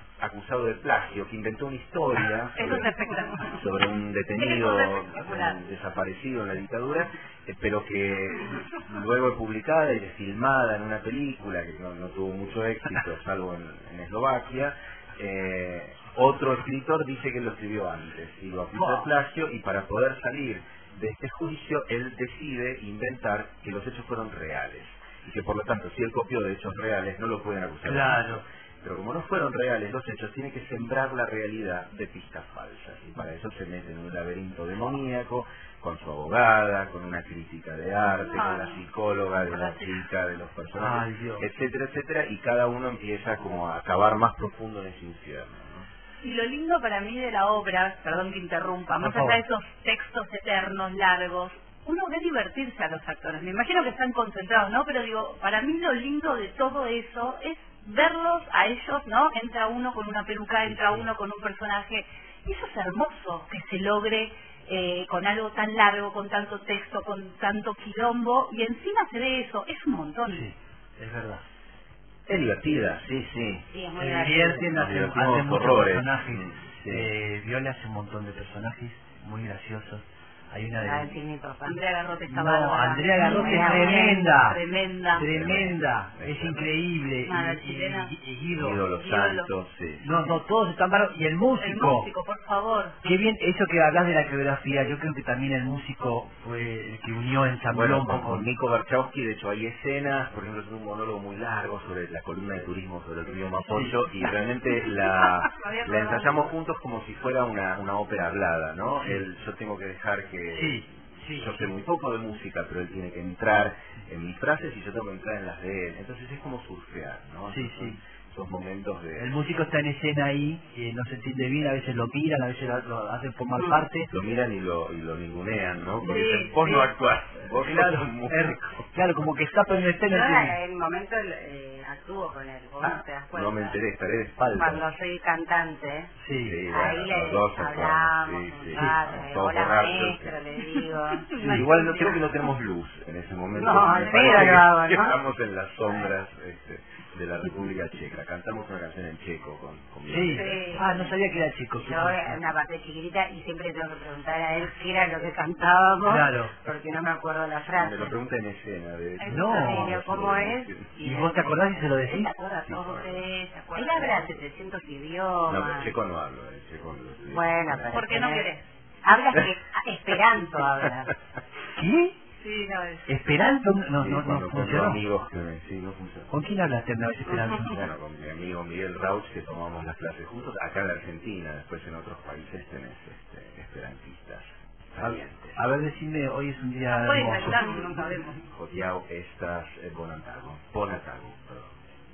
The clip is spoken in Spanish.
acusado de plagio, que inventó una historia Eso es sobre, espectacular. sobre un detenido Eso es espectacular. un desaparecido en la dictadura, eh, pero que luego es publicada y es filmada en una película que no, no tuvo mucho éxito, salvo en, en Eslovaquia. Eh, otro escritor dice que lo escribió antes y lo acusó de plagio y para poder salir de este juicio él decide inventar que los hechos fueron reales y que por lo tanto si él copió de hechos reales no lo pueden acusar de Claro. pero como no fueron reales los hechos, tiene que sembrar la realidad de pistas falsas. Y para eso se mete en un laberinto demoníaco, con su abogada, con una crítica de arte, con la psicóloga de la chica, de los personajes, Ay, Dios. etcétera, etcétera, y cada uno empieza como a acabar más profundo en ese infierno. ¿no? Y lo lindo para mí de la obra, perdón que interrumpa, más Por favor. allá de esos textos eternos, largos, uno ve divertirse a los actores. Me imagino que están concentrados, ¿no? Pero digo, para mí lo lindo de todo eso es verlos a ellos, ¿no? Entra uno con una peluca, entra uno con un personaje. Y eso es hermoso, que se logre eh, con algo tan largo, con tanto texto, con tanto quilombo. Y encima se ve eso, es un montón. Sí, es verdad. Es divertida, sí, sí. Sí, es Se muy divertido. divierten, Nos hacen, divertimos hacen muchos horrores. personajes. Mm, sí. Eh, Viola hace un montón de personajes muy graciosos. Hay una Ah, de... el Signito, pa. Andrea Garrote está No, bárbara. Andrea Garrote es Buena, buena, tremenda. Tremenda. Tremenda, es increíble. Ah, la y, y- chilena. y- y Guido. Ídolo, los ídolo. santos, sí. No, no, todos están bárbaros. Y el músico. El músico, por favor. Qué bien, eso que hablas de la coreografía, yo creo que también el músico fue el que unió en San Bueno, Colombo con, con Nico Barchowski, de hecho, hay escenas, por ejemplo, es un monólogo muy largo sobre la columna de turismo sobre el río Mapocho, y realmente la, Lo había la probado. ensayamos juntos como si fuera una, una ópera hablada, ¿no? Él, yo tengo que dejar que... Sí, sí. Yo sé muy poco de música, pero él tiene que entrar en mis frases y yo tengo que entrar en las de él. Entonces es como surfear, ¿no? Sí, Esos son sí. Esos momentos El de... músico está en escena ahí, eh, no se entiende bien, a veces lo miran, a veces lo, lo hacen formar Mm. parte. Lo miran y lo, y lo ningunean, ¿no? Porque Sí, dicen, vos no sí. actuás, vos Claro, sos un er- músico". claro, como que está en Yo en escena. el momento eh, actúo con él, vos Ah, no te das cuenta. No me enteré, estaré de espaldas. Cuando soy cantante, Sí, Sí, ahí bueno, le los dos actuamos, hablamos, sí, sí, un estamos rato, le digo, todos hola borrachos, maestro, sí. le digo. Sí, igual no creo que no tenemos luz en ese momento. Pues No, Me ni parece idea que- lo hago, que ¿no? Ah. estamos en las sombras este, de la República Checa. Cantamos una canción en checo con, con sí. Beyoncé. Ah, no sabía que era chico. sí, Yo sí. era una parte chiquitita y siempre tengo que preguntar a él qué era lo que cantábamos, Claro. porque no me acuerdo la Me frase. lo pregunta en escena. De, Entonces No. le digo, ¿Cómo es? ¿Y vos te acordás y se lo decís? Él se acuerda todo, Sí. él se acuerda. Él habla 700 No, pero idiomas. checo no hablo. eh, checo no- Bueno, pero... ¿Por qué no tenés- querés? Habla que- esperanto, habla. ¿Qué? Sí, no es. ¿Esperanto? No, Sí, no, no cuando tengo funcionó. amigos que me- sí, no funcionó. ¿Con quién hablaste una vez esperando? Bueno, con mi amigo Miguel Rauch, que tomamos las clases juntos, acá en la Argentina, después en otros países tenés este, esperantistas. salientes. A ver, decime, hoy es un día Pueden hermoso. cantar, no sabemos. Jodiao estas eh, Bonatago. Bonatago, perdón.